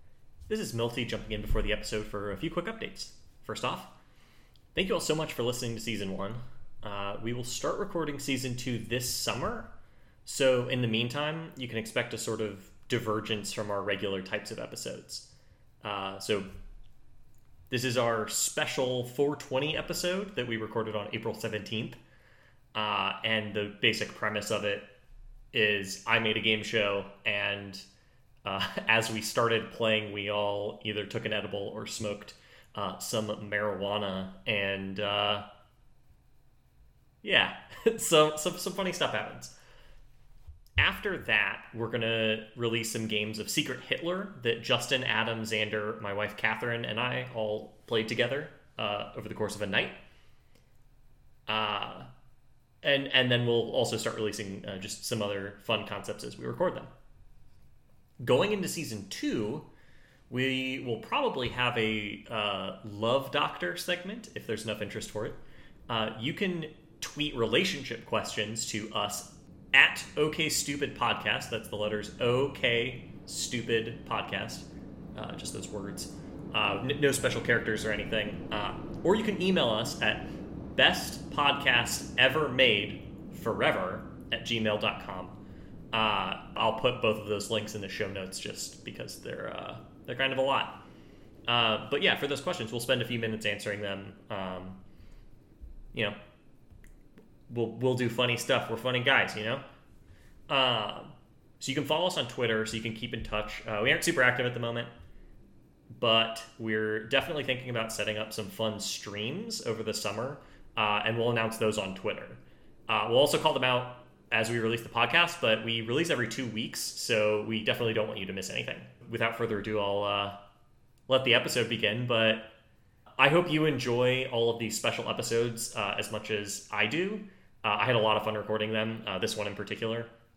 this is Milty jumping in before the episode for a few quick updates. First off, thank you all so much for listening to season one. Uh, we will start recording season two this summer, so in the meantime, you can expect a sort of divergence from our regular types of episodes. Uh, so this is our special 420 episode that we recorded on April 17th, uh, and the basic premise of it is I made a game show and uh, as we started playing, we all either took an edible or smoked uh, some marijuana, and uh, yeah, some, some some funny stuff happens. After that, we're gonna release some games of Secret Hitler that Justin, Adam, Xander, my wife Catherine, and I all played together uh, over the course of a night. Uh, and and then we'll also start releasing uh, just some other fun concepts as we record them going into season two, we will probably have a uh, love doctor segment if there's enough interest for it. Uh, you can tweet relationship questions to us at OK Stupid Podcast. That's the letters OK Stupid Podcast. Uh, just those words. Uh, n- no special characters or anything. Uh, or you can email us at best podcast ever made forever at gmail.com. Uh, I'll put both of those links in the show notes just because they're uh, they're kind of a lot. Uh, but yeah, for those questions, we'll spend a few minutes answering them. Um, you know, we'll we'll do funny stuff. We're funny guys, you know. Um, so you can follow us on Twitter, so you can keep in touch. Uh, we aren't super active at the moment, but we're definitely thinking about setting up some fun streams over the summer, uh, and we'll announce those on Twitter. Uh, we'll also call them out as we release the podcast, but we release every two weeks, so we definitely don't want you to miss anything. Without further ado, I'll uh, let the episode begin, but I hope you enjoy all of these special episodes uh, as much as I do. Uh, I had a lot of fun recording them, uh, this one in particular.